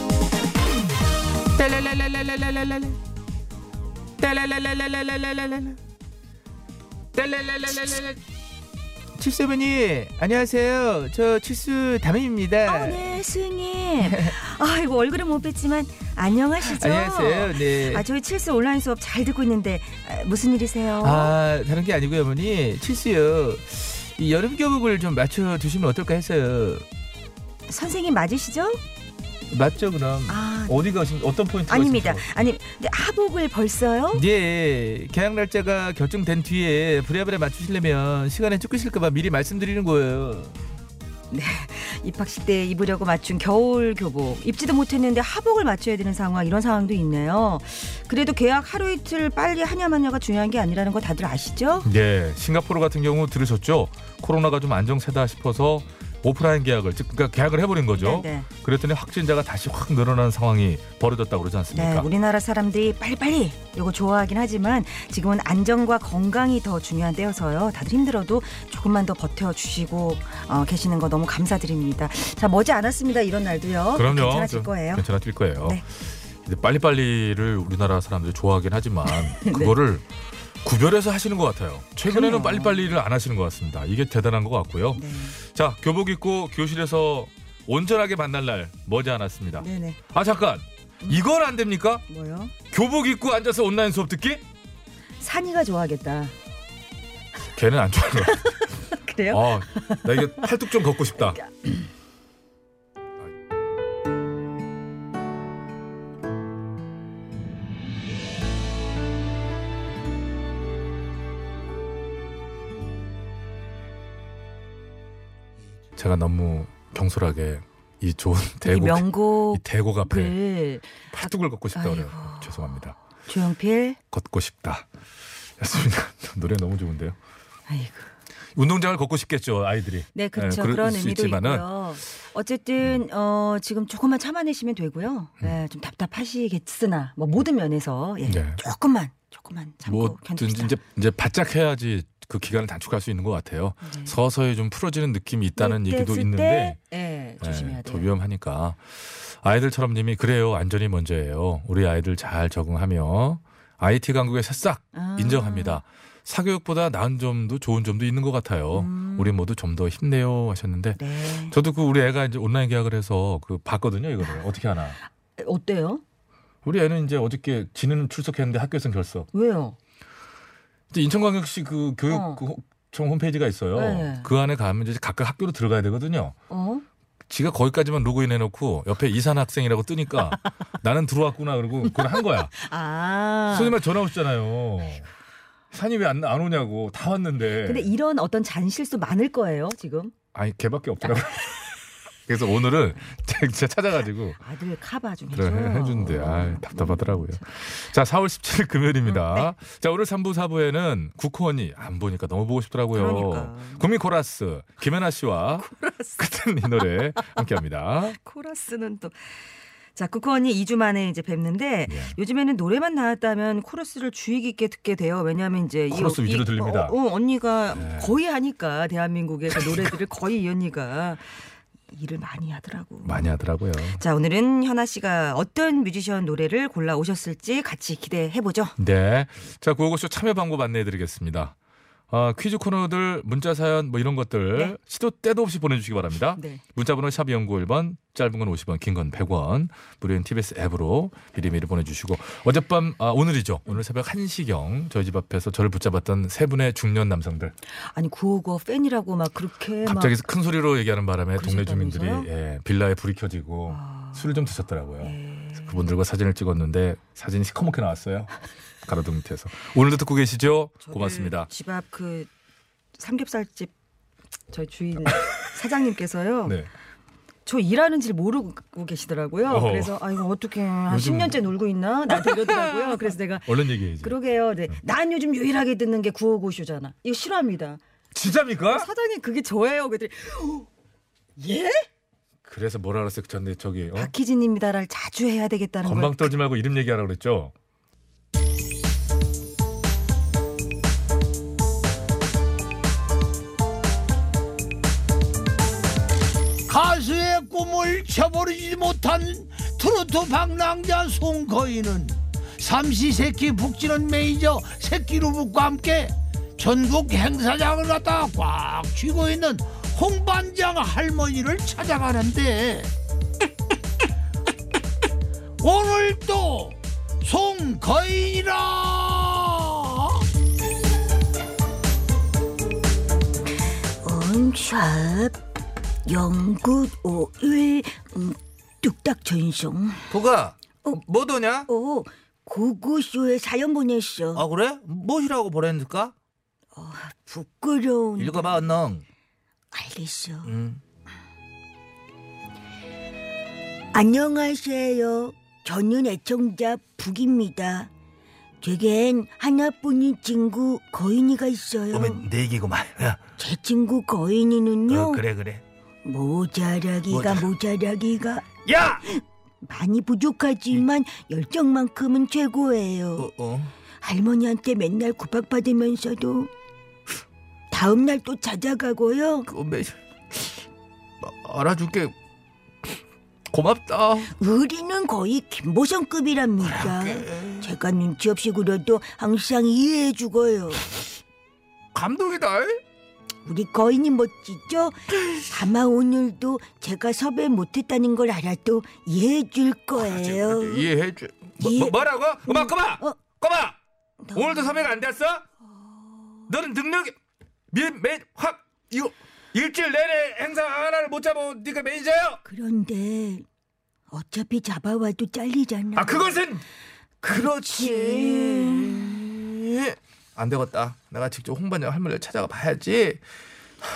칠수분이 안녕하세요. 저 칠수 담임입니다. 어, 네, 스님. 아이고 얼굴은 못 뵀지만 안녕하시죠? 안녕하세요. 네. 아, 저희 칠수 온라인 수업 잘 듣고 있는데 아, 무슨 일이세요? 아 다른 게 아니고요, 어머니 칠수요. 이 여름 교복을 좀 맞춰 두시면 어떨까 해서요. 선생님 맞으시죠? 맞죠, 그럼? 아, 어디가 신 어떤 포인트가 아닙니다. 있으세요? 아니, 근데 하복을 벌써요? 예, 계약 날짜가 결정된 뒤에 부랴부랴 맞추시려면 시간에 쫓기실까봐 미리 말씀드리는 거예요. 입학식 때 입으려고 맞춘 겨울 교복 입지도 못했는데 하복을 맞춰야 되는 상황 이런 상황도 있네요. 그래도 계약 하루 이틀 빨리 하냐 마냐가 중요한 게 아니라는 거 다들 아시죠? 네, 싱가포르 같은 경우 들으셨죠? 코로나가 좀 안정세다 싶어서 오프라인 계약을 즉 그러니까 계약을 해버린 거죠. 네, 네. 그랬더니 확진자가 다시 확 늘어나는 상황이 벌어졌다고 그러지 네, 않습니까? 우리나라 사람들이 빨리빨리 이거 좋아하긴 하지만 지금은 안전과 건강이 더 중요한 때여서요. 다들 힘들어도 조금만 더 버텨주시고 어, 계시는 거 너무 감사드립니다. 자, 머지 않았습니다. 이런 날도요. 그럼요. 괜찮아질 저- 거예요. 괜찮아질 거예요. 네. 빨리빨리를 우리나라 사람들이 좋아하긴 하지만 그거를 구별해서 하시는 것 같아요. 최근에는 네. 그럼요. 빨리빨리를 안 하시는 것 같습니다. 이게 대단한 것 같고요. 네. 자, 교복 입고 교실에서 온전하게 만날 날 머지 않았습니다. 네네. 아 잠깐, 이건 안 됩니까? 뭐요? 교복 입고 앉아서 온라인 수업 듣기? 산이가 좋아하겠다. 걔는 안 같아. 그래요? 아, 나 이게 팔뚝 좀 걷고 싶다. 제가 너무 경솔하게 이 좋은 이 대곡 명곡을 이 대곡 앞에 팔뚝을 걷고 싶다 그래요. 죄송합니다. 조용필. 걷고 싶다. 였습니다. 노래 너무 좋은데요. 아이고. 운동장을 걷고 싶겠죠 아이들이. 네, 그렇죠. 그럴 그런 수 의미도 있지만은 있고요. 어쨌든 어, 지금 조금만 참아내시면 되고요. 네, 좀 답답하시겠으나 뭐 모든 면에서 예, 음. 네. 조금만 조금만 참고 뭐든 견딥시다. 이제 이제 바짝 해야지 그 기간을 단축할 수 있는 것 같아요. 네. 서서히 좀 풀어지는 느낌이 있다는 네, 얘기도 뗐을 있는데 때, 예, 조심해야 예, 돼요. 더 위험하니까 아이들처럼 님이 그래요 안전이 먼저예요. 우리 아이들 잘 적응하며 IT 강국의 새싹 아. 인정합니다. 사교육보다 나은 점도 좋은 점도 있는 것 같아요. 음. 우리 모두 좀 더 힘내요 하셨는데 네. 저도 그 우리 애가 이제 온라인 계약을 해서 그 봤거든요 이거를 어떻게 하나. 어때요? 우리 애는 이제 어저께 지는 출석했는데 학교에서 결석. 왜요? 인천광역시 그 교육 어. 그 호- 청 홈페이지가 있어요. 네. 그 안에 가면 이제 각각 학교로 들어가야 되거든요. 어? 지가 거기까지만 로그인 해놓고 옆에 이산 학생이라고 뜨니까 나는 들어왔구나 그러고 그걸 한 거야. 아. 선생님 전화 오셨잖아요. 산이 왜 안 안 오냐고 다 왔는데. 근데 이런 어떤 잔실수 많을 거예요, 지금. 아니 걔밖에 없더라고. 그래서 오늘은 제가 찾아가지고 아들 카바 좀 그래 해줘. 해- 해준대. 아 답답하더라고요. 자 4월 17일 금요일입니다. 자 오늘 3부 4부에는 국호 언니 안 보니까 너무 보고 싶더라고요. 그러니까. 국민 코라스 김연아 씨와 같은 이 노래 함께합니다. 코러스는 또. 자, 쿠쿠 언니 2주 만에 이제 뵙는데 예. 요즘에는 노래만 나왔다면 코러스를 주의 깊게 듣게 돼요. 왜냐하면 이제 이- 코러스 위주로 이- 들립니다. 어, 어, 언니가 네. 거의 하니까 대한민국에서 노래들을 거의 이 언니가 일을 많이 하더라고. 많이 하더라고요. 자, 오늘은 현아 씨가 어떤 뮤지션 노래를 골라 오셨을지 같이 기대해 보죠. 네. 자, 구호고쇼 참여 방법 안내해 드리겠습니다. 아, 퀴즈 코너들, 문자 사연 뭐 이런 것들 네. 시도 때도 없이 보내주시기 바랍니다. 네. 문자번호 샵 0951번, 짧은 건 50원, 긴 건 100원, 무료인 TBS 앱으로 미리미리 보내주시고 어젯밤, 아, 오늘이죠. 오늘 새벽 1시경 저희 집 앞에서 저를 붙잡았던 세 분의 중년 남성들. 아니 구호고 팬이라고 막 그렇게 갑자기 큰 소리로 얘기하는 바람에 동네 주민들이? 예, 빌라에 불이 켜지고 아. 술을 좀 드셨더라고요. 예. 그분들과 사진을 찍었는데 사진이 시커멓게 나왔어요. 가로등 밑에서. 오늘도 듣고 계시죠? 고맙습니다. 집 앞 그 삼겹살집 저희 주인 사장님께서요. 네. 저 일하는지를 모르고 계시더라고요. 어허. 그래서 아 이거 어떻게 한 요즘- 10년째 놀고 있나 나한테 이러더라고요. 그래서 내가 얼른 얘기해야지. 그러게요. 네. 난 요즘 유일하게 듣는 게 구호고쇼잖아. 이거 싫어합니다. 진짜입니까? 사장님 그게 저예요. 그랬더니 예? 그래서 뭐라 그랬어요? 전에 저기 어? 박희진입니다를 자주 해야 되겠다는 건방 걸. 떨지 말고 이름 얘기하라고 그랬죠? 잃혀버리지 못한 트로트 방랑자 송거인은 삼시세끼 북지는 매니저 새끼루북과 함께 전국 행사장을 갖다가 꽉 쥐고 있는 홍반장 할머니를 찾아가는데 오늘도 송거인이라! 원샵 영굿 오일 음, 뚝딱 전송 보가 어. 뭐더냐? 오 구구쇼에 사연 보냈어 아 그래? 무엇이라고 보냈을까? 부끄러운 읽어봐 언능. 알겠어 음. 안녕하세요 저는 애청자 북입니다 제겐 하나뿐인 친구 거인이가 있어요 오면 네 개구만. 야, 제 친구 거인이는요 어, 그래 그래. 모자라기가 모자- 모자라기가 야! 많이 부족하지만 열정만큼은 최고예요. 어, 어. 할머니한테 맨날 구박받으면서도 다음 날 또 찾아가고요. 그거 매 아, 알아줄게. 고맙다. 의리는 거의 김보성급이랍니다. 제가 눈치 없이 굴어도 항상 이해해 주고요. 감동이다. 우리 거인이 멋지죠? 아마 오늘도 제가 섭외 못했다는 걸 알아도 이해해 줄 거예요. 이해해 줘. 뭐, 이해- 뭐, 뭐라고? 꼬마 꼬마. 어. 꼬마. 너- 오늘도 섭외가 안 됐어? 너는 능력이 매매확 이거 일주일 내내 행사 하나를 못 잡아 네가 매니저야? 그런데 어차피 잡아와도 잘리잖아. 아 그것은 그렇지. 안 되겠다. 내가 직접 홍반장 할머니를 찾아가 봐야지.